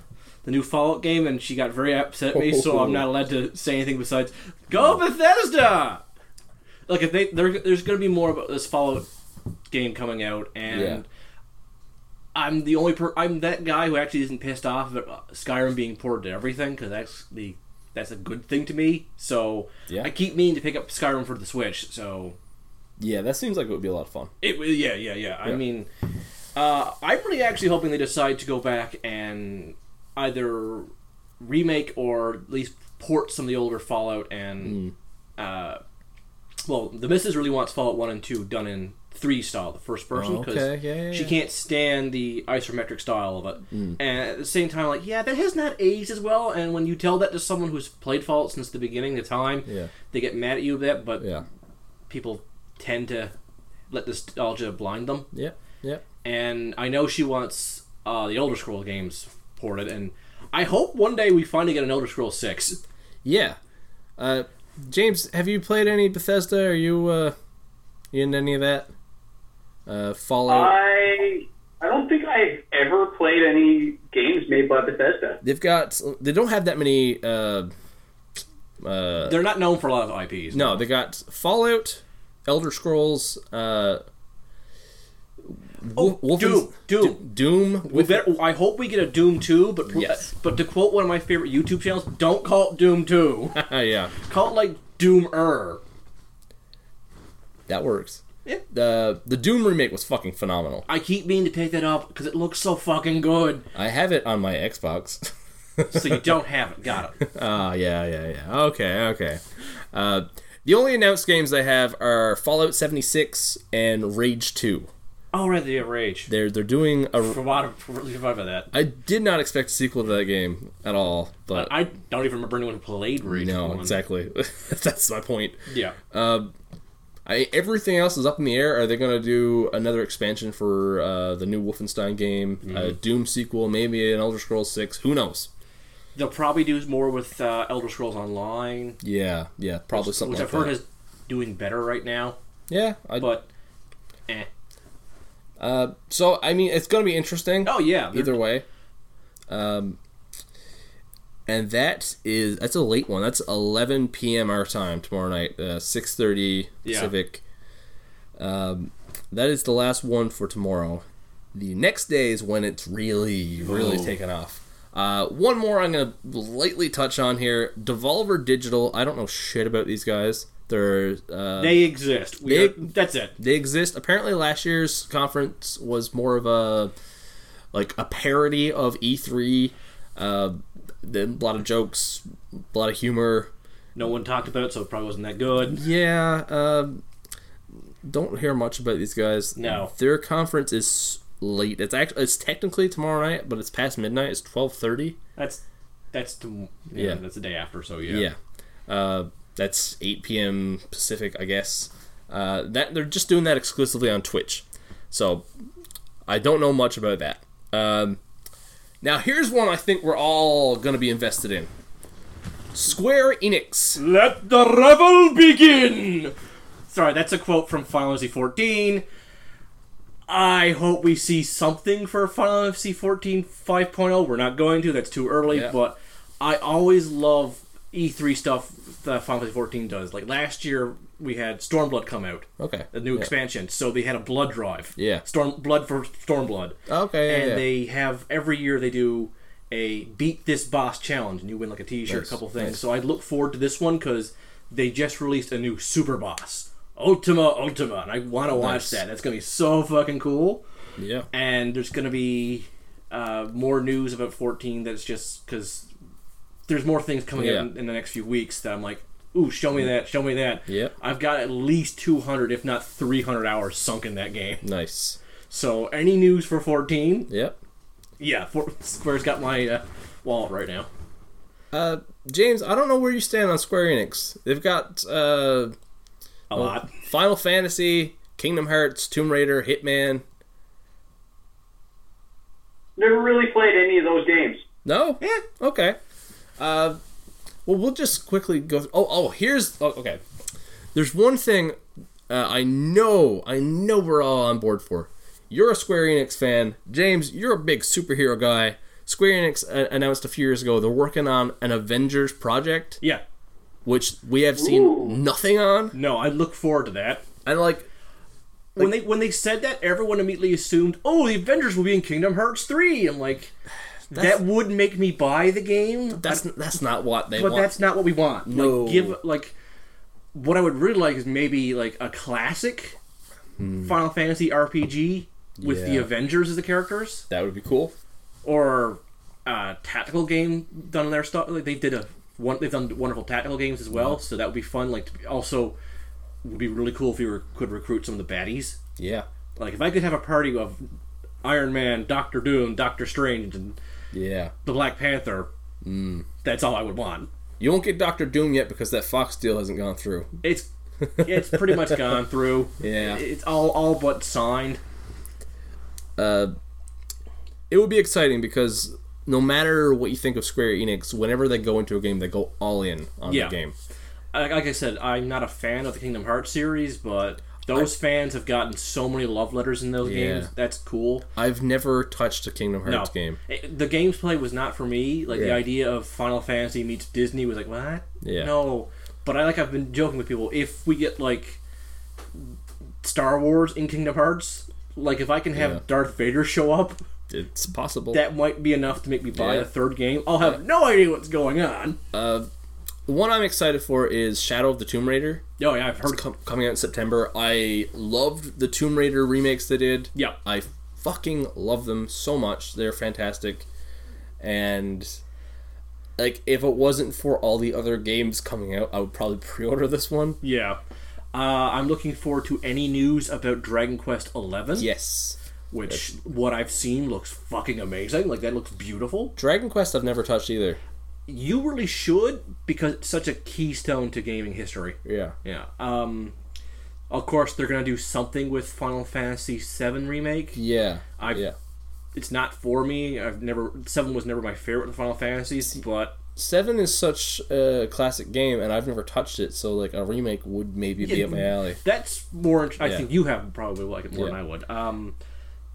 the new Fallout game, and she got very upset at me. So I'm not allowed to say anything besides "Go Bethesda." Like if they there, there's going to be more about this Fallout game coming out, and Yeah. I'm the only per- I'm that guy who actually isn't pissed off about uh, Skyrim being ported to everything because that's the that's a good thing to me. So Yeah. I keep meaning to pick up Skyrim for the Switch. So yeah, that seems like it would be a lot of fun. it wa- yeah, yeah, yeah. I Yeah. mean, uh, I'm really actually hoping they decide to go back and either remake or at least port some of the older Fallout and, Hmm. uh, well, the missus really wants Fallout One and Two done in three style, the first person, Oh, because okay. Yeah, yeah, she yeah. Hmm. can't stand the isometric style of it. And at the same time, like, yeah, that has not aged as well. And when you tell that to someone who's played Fallout since the beginning of time, Yeah. they get mad at you a bit. But Yeah. people tend to let nostalgia blind them. Yeah. Yeah. And I know she wants uh, the Elder Scroll games ported, and I hope one day we finally get an Elder Scroll Six. Yeah. Uh, James, have you played any Bethesda? Are you uh, you in any of that? Uh, Fallout. I I don't think I've ever played any games made by Bethesda. They've got. They don't have that many. Uh, uh, They're not known for a lot of IPs. no, they got Fallout, Elder Scrolls. Uh, Oh, Wolfen- Doom, Doom. Doom. We better, I hope we get a Doom 2, but Yes. but to quote one of my favorite YouTube channels, don't call it Doom 2. oh, yeah, call it like Doom Er. that works. Yeah. The the Doom remake was fucking phenomenal. I keep meaning to pick that up because it looks so fucking good. I have it on my Xbox. So you don't have it. Got it. Ah, yeah, yeah, yeah. Okay, okay. Uh, the only announced games they have are Fallout 76 and Rage 2. Oh, right, the rage. They're they're doing a. Forgot forgot about that. I did not expect a sequel to that game at all, but I don't even remember anyone who played Rage. no, one. exactly. That's my point. Yeah. I, everything else is up in the air. Are they going to do another expansion for uh, the new Wolfenstein game, Mm-hmm. a Doom sequel, maybe an Elder Scrolls Six? Who knows? They'll probably do more with uh, Elder Scrolls Online, Yeah, yeah, probably something. which like I've heard that. is doing better right now, yeah, I, but. Eh. so I mean, it's going to be interesting. Oh, yeah. they're- either way. Um, and that is that's a late one. That's 11 p.m. our time tomorrow night, uh, 6:30 Yeah. Pacific. Um, that is the last one for tomorrow. The next day is when it's really, really Ooh. taken off. Uh, one more I'm gonna lightly touch on here. Devolver Digital. I don't know shit about these guys. They're uh, They exist. We They- are- that's it. they exist. Apparently, last year's conference was more of a like a parody of E3. Uh, a lot of jokes, a lot of humor. No one talked about it, so it probably wasn't that good. Yeah, um, don't hear much about these guys. No. their conference is late. It's actually it's technically tomorrow night, but it's past midnight. It's twelve thirty. That's that's the yeah, Yeah. that's the day after. So Yeah. yeah, Uh, that's 8 p.m. Pacific, I guess. Uh, that they're just doing that exclusively on Twitch, so I don't know much about that. Um, now here's one I think we're all gonna be invested in. Square Enix. Let the revel begin. Sorry, that's a quote from Final Fantasy 14. I hope we see something for Final Fantasy 14 5.0. oh. We're not going to. That's too early. Yeah. But I always love E3 stuff that Final Fantasy 14 does. Like last year, we had Stormblood come out. Okay. a new Yeah. expansion. So they had a blood drive. Yeah. Storm blood for Stormblood. Okay, yeah, and yeah. they have every year they do a beat this boss challenge, and you win like a T-shirt, Nice, a couple things. nice. So I look forward to this one because they just released a new super boss, Ultima Ultima, and I want to watch Nice. that. That's gonna be so fucking cool. Yeah. And there's gonna be uh, more news about 14. That's just because there's more things coming Yeah. out in, in the next few weeks that I'm like, ooh, show me that, show me that. Yeah. I've got at least 200, if not 300 hours sunk in that game. Nice. So any news for 14? Yep. Yeah, four, Square's got my uh, wallet right now. Uh, James, I don't know where you stand on Square Enix. They've got uh, A lot. Final Fantasy, Kingdom Hearts, Tomb Raider, Hitman. Never really played any of those games. No. Yeah. Okay. Uh, well, we'll just quickly go. Through. Oh, oh, here's. Oh, okay. There's one thing uh, I know. I know we're all on board for. You're a Square Enix fan, James. You're a big superhero guy. Square Enix uh, announced a few years ago they're working on an Avengers project, Yeah. which we have seen Ooh. nothing on. No, I look forward to that. And like, when they when they said that, everyone immediately assumed, "Oh, the Avengers will be in Kingdom Hearts 3." I'm like, that would make me buy the game. that's that's not what they but want. that's not what we want. No. Like give like what I would really like is maybe like a classic Final Fantasy RPG with the Hmm. Yeah. Avengers as the characters that would be cool. or a tactical game done their stuff like they did a one they've done wonderful tactical games as well, Hmm. so that would be fun like to be, also would be really cool if you were, could recruit some of the baddies. Yeah. Like if I could have a party of Iron Man, Doctor Doom, Doctor Strange and Yeah. the Black Panther, Mm. that's all I would want. You won't get Doctor Doom yet because that Fox deal hasn't gone through. It's it's pretty much gone through. Yeah. It's all all but signed. it would be exciting because no matter what you think of Square Enix, whenever they go into a game, they go all in on Yeah. the game. Like, like I said, I'm not a fan of the Kingdom Hearts series, but those fans have gotten so many love letters in those Yeah. games. That's cool. I've never touched a Kingdom No, Hearts game. It- the gameplay was not for me. Like the Yeah. idea of Final Fantasy meets Disney was like what? Yeah. No, but I like I've been joking with people. If we get like Star Wars in Kingdom Hearts, like if I can have Yeah. Darth Vader show up, It's possible. that might be enough to make me buy Yeah. a third game. I'll have no idea what's going on. the one I'm excited for is Shadow of the Tomb Raider Oh yeah, I've heard. com- coming out in September. I loved the Tomb Raider remakes they did. Yeah. I fucking love them so much. They're fantastic. And Hmm. like if it wasn't for all the other games coming out, I would probably pre-order this one. Yeah, Uh, I'm looking forward to any news about Dragon Quest Eleven, Yes. which what I've seen looks fucking amazing. Like that looks beautiful. Dragon Quest I've never touched either. You really should because it's such a keystone to gaming history. Yeah. Yeah. Um, of course they're gonna do something with Final Fantasy VII remake. Yeah. I've- yeah. It's not for me. I've never seven was never my favorite of the Final Fantasies, but Seven is such a classic game, and I've never touched it, so like a remake would maybe be Yeah. up my alley. That's more. int- I Yeah. think you have probably like it more Yeah. than I would. Um,